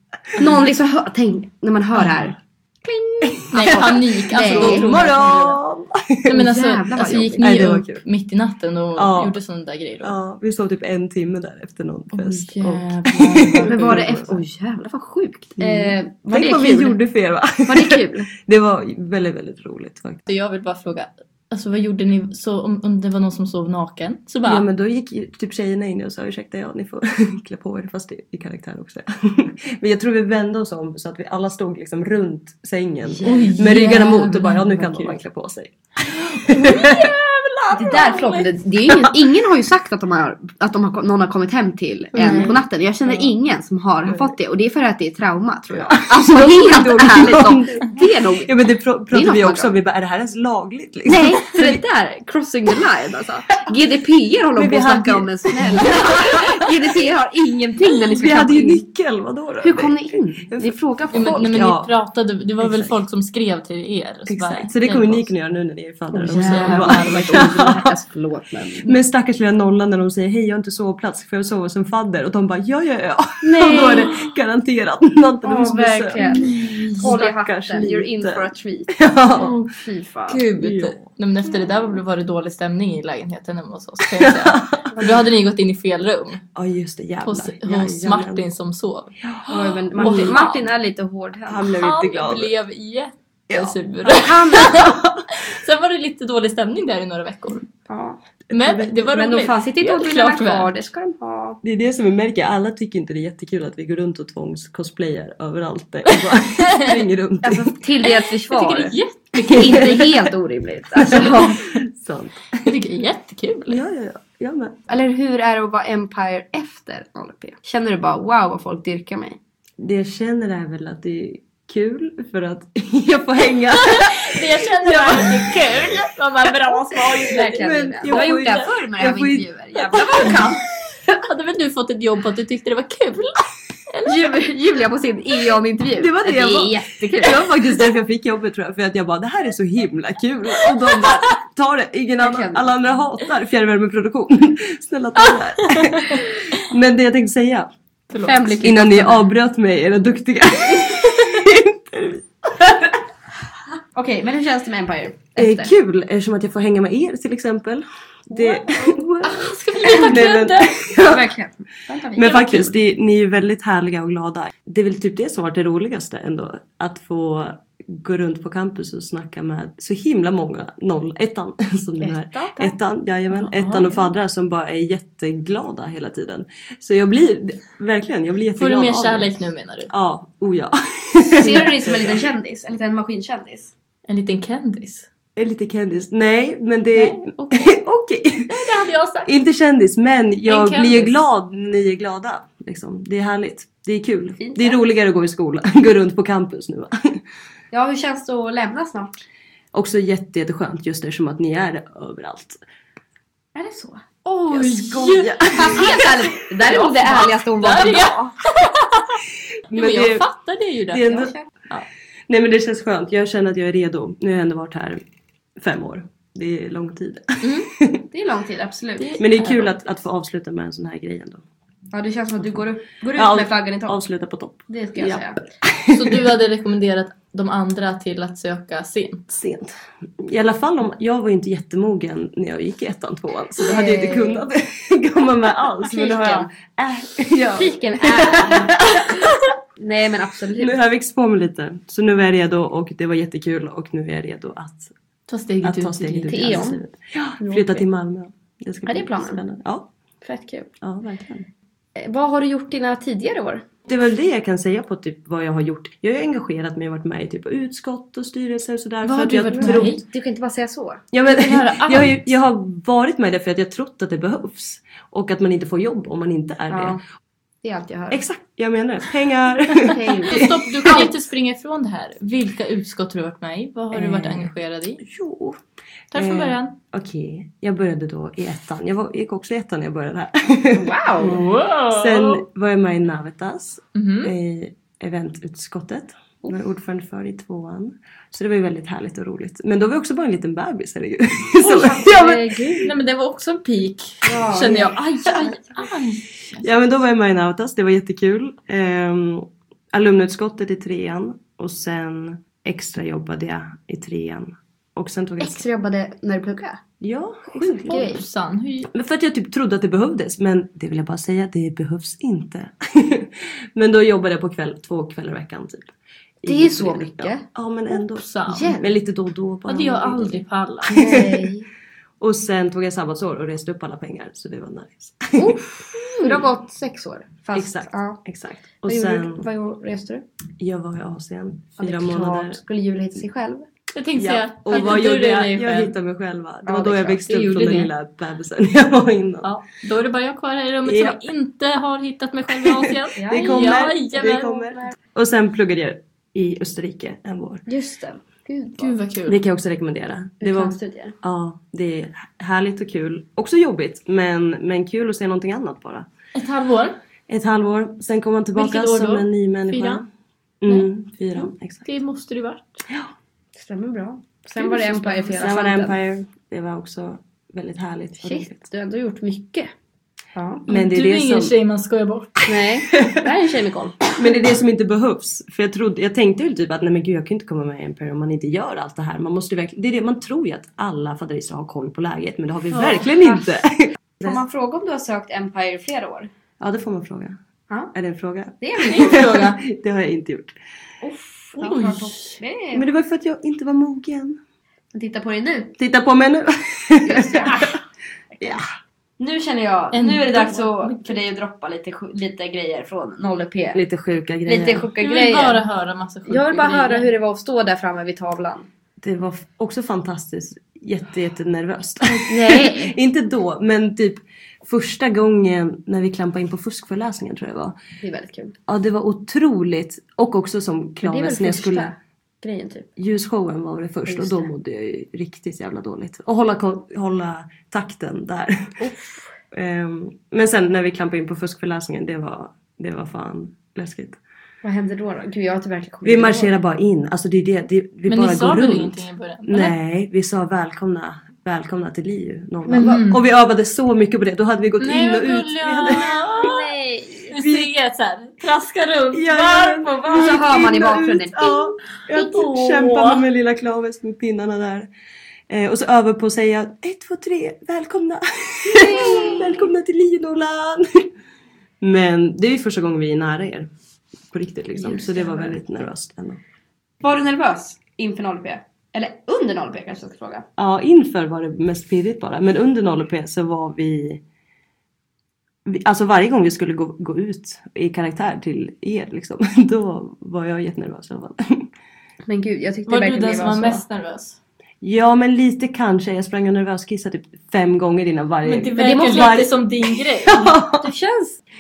någon liksom hör, tänk när man hör här. nej, panik. Alltså, Nej. då tror jag att Morgon! ni- nej, men alltså, Jävlar vad alltså gick jobbigt. ni Nej, det var upp kul. mitt i natten och Ja. gjorde sådana där grejer då? Ja, vi sov typ en timme där efter någon Åh, fest. och... jävlar. Men var det efter, oj jävlar vad sjukt. Mm. Eh, var, Tänk vad det vi kul? gjorde för er va? var det kul? Det var väldigt, väldigt roligt faktiskt. Så jag vill bara fråga, alltså vad gjorde ni så, om, om det var någon som sov naken? Så bara, Ja men då gick ju typ tjejerna in och sa ursäkta ja ni får klä på er fast i- i karaktär också. men jag tror vi vände oss om så att vi alla stod liksom runt sängen. Oj, Med ryggarna mot och jävlar, bara ja nu vad kan kul. man klä på sig. Det där förlåt, men det, det är ingen, ingen har ju sagt att, de har, att de har, någon har kommit hem till en Nej. på natten. Jag känner Ja. ingen som har Nej. fått det och det är för att det är trauma tror jag. Ja. Alltså helt ärligt, om, det är nog Ja men det pr- pratade vi något också om. Vi bara är det här ens lagligt liksom? Nej, för det där, crossing the line alltså. GDPR håller de på Men vi att hade snacka ju- om en snäll. GDPR har ingenting när ni ska Vi hade ju in. nyckel, vadå då? Hur kom ni in? Ni frågar Ja, folk. men, nej, men Ja. ni pratade, det var väl Exakt. folk som skrev till er? och bara, Exakt, så det "Hjälp kommer ni oss." kunna göra nu när ni är fan Åh, där också. jävlar, Bara- vad kul. Alltså, Förlåt men. Men stackars lilla nollan när de säger hej jag har inte sovplats, får jag sova som fadder? Och de bara ja ja ja. Och då är det garanterat Ja, nattbesök. verkligen. Håll i Stackars hatten, you're in liten. for a treat. Ja. Fy fan. Gud. Ja. Nej, men efter det där var det dålig stämning i lägenheten hemma hos oss kan jag säga. För då hade ni gått in i fel rum ja just det jävlar. hos, hos Jajamän. Martin som sov. Oj, men Martin, Oj. Martin är lite hård här. Han blev Han inte glad. blev jättesur. Han, Sen var det lite dålig stämning där i några veckor. ja. Men det var Men de roligt. fan sitter Det inte är och klart kvar, väl. det ska de ha. Det är det som vi märker, alla tycker inte det är jättekul att vi går runt och tvångscosplayar överallt. där Och bara springer runt. Alltså till deras Jag försvar. tycker det är, jätte, Inte helt orimligt. Alltså. Sånt. jag tycker det är jättekul. Ja ja ja, jag med. Eller hur är det att vara Empire efter ALP? Känner du bara wow vad folk dyrkar mig? Det jag känner är väl att det är kul för att jag får hänga. Det jag känner var att det är kul. Man bara bra svar. Verkligen. Men Lina. Du jag har får gjort ju- det här förr med jag dina får ju- intervjuer. Jävlar vad du kan! Hade väl du fått ett jobb på att du tyckte det var kul? Ju- Julia på sin E.ON-intervju. Det var det det jag var. är jättekul. Det var faktiskt därför jag fick jobbet tror jag. För att jag bara, det här är så himla kul. Och de bara, ta det. Ingen annan, Verkligen. alla andra hatar fjärrvärmeproduktion. Snälla ta det här. Men det jag tänkte säga. Förlåt. Fem lyckliga Innan ni avbröt mig, era duktiga. Okej men hur känns det med Empire? Eh, Efter? kul eftersom att jag får hänga med er till exempel. Det, Ska vi leta Nej, men- kudde? Verkligen. Vänta, vi- men faktiskt, det, ni är ju väldigt härliga och glada. Det är väl typ det som varit det roligaste ändå. Att få gå runt på campus och snacka med så himla många 01 som ni är. Ettan, tack. Ettan, jajamän. Ja, Ettan och ja. faddrar som bara är jätteglada hela tiden. Så jag blir, verkligen, jag blir Får jätteglad du mer av det. kärlek nu menar du? Ja, oh ja. Ser du dig som en liten kändis? En liten maskinkändis? En liten kändis? Jag är lite kändis. Nej, men det... Nej, Okej. okej. Det hade jag sagt. Inte kändis, men jag kändis. blir ju glad när ni är glada. Liksom. Det är härligt. Det är kul. Fint, det är ja. roligare att gå i skolan, gå runt på campus nu. Va? Ja hur känns det att lämna snart? Också jätte, jätteskönt just eftersom att ni är överallt. Är det så? Oj! Fast helt ärligt, det där är nog det ärligaste hon Där var är idag. Men, Men jag det- fattar det ju där. det är ändå... Jag känner- Nej men det känns skönt. Jag känner att jag är redo. Nu har jag ändå varit här fem år. Det är lång tid. Det är lång tid, absolut. Men det är kul att, att få avsluta med en sån här grej ändå. Ja, det känns som att du går, upp, går ut Ja, med flaggan i topp. Avsluta på topp. Det ska jag Ja. säga. Så du hade rekommenderat de andra till att söka sent? Sent. I alla fall om, jag var ju inte jättemogen när jag gick i ettan, tvåan. Så då hade jag inte Nej. kunnat komma med alls. Men nu har jag, äh, ja. Piken är... Nej men absolut. Nu har jag växt på mig lite. Så nu är jag redo och det var jättekul och nu är jag redo att Ta steget E att ut ta steget livet. ut Till i Eon. arbetslivet. Nu åker Flytta vi. till Malmö. Det ska Ja, det bli är planen. spännande. Ja, Fett kul. ja, verkligen. Eh, Vad har du gjort dina tidigare år? Det är väl det jag kan säga på typ vad jag har gjort. Jag har ju engagerat mig och varit med i typ utskott och styrelser och sådär. Vad för har att du jag varit med tror- i? Du kan inte bara säga så. Ja, men, höra jag, har ju, allt. jag har varit med i det för att jag trott att det behövs. Och att man inte får jobb om man inte är Ja. det. Det är allt jag hör. Exakt, jag menar det. Pengar! Okej. Så Stopp, du kan inte springa ifrån det här. Vilka utskott har du varit med i? Vad har du varit Eh. engagerad i? jo. Ta det från Eh. början. Okej, jag började då i ettan. Jag var, gick också i ettan när jag började här. Wow! Wow! Sen var jag med i Navetas Mhm. Mm. i eventutskottet. Jag var ordförande för i tvåan. Så det var ju väldigt härligt och roligt. Men då var jag också bara en liten bebis, herregud. Så, ja, men, Herregud. Nej men det var också en peak Ja. kände jag. Aj, aj, aj. ja men då var jag med i Navetas, det var jättekul. Um, alumnutskottet i trean och sen extra jobbade jag i trean. Och sen tog jag... Extra jobbade när du pluggade? Ja, sjukt. Grej. Hoppsan. Hur... Men för att jag typ trodde att det behövdes, men det vill jag bara säga, det behövs inte. men då jobbade jag på kväll, två kvällar i veckan typ. I Det är så förening. mycket. Ja, men ändå. Hoppsan. Hjälp. Men lite då och då bara. Hade jag aldrig pallat. Nej. Och sen tog jag sabbatsår och reste upp alla pengar så det var nice. Oh, det har gått sex år. Fast, Exakt. Ja. Exakt. Och Och vad, sen... sen, gjorde, du? vad gjorde- reste du? jag var i Asien Ja, det fyra är klart. månader. Skulle Julia hitta sig själv? Jag tänkte Ja. säga, Och hade vad du gjorde det jag? dig Jag själv? hittade mig själv. va? Det Ja, var det då är jag klart. växte Det upp gjorde från den det. lilla bebisen jag var innan. Ja, då är det bara jag kvar här i rummet Ja. som jag inte har hittat mig själv i Asien. Ja. Det kommer. Jajamän. Det kommer. Och sen pluggade jag i Österrike en vår. Just det. Gud vad Gud vad kul. Det kan jag också rekommendera. Det var Utlandsstudier. Ja, det är härligt och kul. Också jobbigt, men, men kul att se någonting annat bara. Ett halvår. Ett halvår, sen kommer man tillbaka Vilket år som då? en ny människa. Fyra? Mm, fyra, exakt. Det måste du varit. Stämmer bra. Sen Gud, var det så Empire spännande. för Sen var det Empire, det var också väldigt härligt. och roligt. Shit, du har ändå gjort mycket. Ja. Men det, är du det är ingen som, tjej man skojar bort. Nej, det här är en tjej med koll. men det är det som inte behövs. För jag, trodde, jag tänkte ju typ att nej men gud jag kan ju inte komma med i Empire om man inte gör allt det här. Man, måste ju verkligen, det är det, man tror ju att alla faderiser har koll på läget men det har vi Ja. verkligen inte. Får man fråga om du har sökt Empire i flera år? Ja det får man fråga. Ja. Är det en fråga? Det är Ingen fråga. Det har jag inte gjort. Uff, Oj. Men det var för att jag inte var mogen. Titta på dig nu. Titta på mig nu. Just det. Ja. Nu känner jag, Ändå. nu är det dags att, för dig att droppa lite, sj- lite grejer från 0P. Lite sjuka grejer. Lite sjuka Jag vill bara grejer. höra massa sjuka Jag vill bara grejer. höra hur det var att stå där framme vid tavlan. Det var f- också fantastiskt. Jätte, jättenervöst. Nej. Inte då, men typ första gången när vi klampade in på fuskföreläsningen tror jag det var. Det är väldigt kul. Ja, det var otroligt. Och också som Men det är väl Klaves när första jag skulle... grejen typ. Ljusshowen var det först och Just då det. mådde jag ju riktigt jävla dåligt. Och hålla, ko- hålla takten där. Ehm, men sen när vi klampade in på fuskföreläsningen, det var, det var fan läskigt. Vad hände då? då? Gud jag har typ verkligen kommit Vi marscherar bara in. Alltså det är det. det vi Men bara ni sa går väl runt. ingenting i början? eller? Nej, vi sa välkomna. Välkomna till LiU. någon Men dag. vad- Och vi övade så mycket på det. Då hade vi gått mm. Nej in och vad ut. Vi gulliga! hade... Nej. Vi ser er såhär, traska runt. Ja, varv ja, och ja. varv. Och så hör man i In och ut. bakgrunden. Ja, jag Åh. kämpade med lilla Klaves med pinnarna där. Eh, och så över på att säga ett, två, tre, välkomna! välkomna till LiU Nolan! Men det är ju första gången vi är nära er. På riktigt liksom. Så det var väldigt nervöst ändå. Var du nervös inför 0P? Eller under 0P kanske jag ska fråga. Ja, inför var det mest pirrigt bara. Men under 0P så var vi... vi alltså varje gång vi skulle gå, gå ut i karaktär till er liksom. Då var jag jättenervös i alla fall. Men gud jag tyckte Var du verkligen den det som var var så. mest nervös? Ja, men lite kanske. Jag sprang och nervöskissade typ fem gånger innan varje... Men det Men verkar måste lite vara- som din grej. Det känns...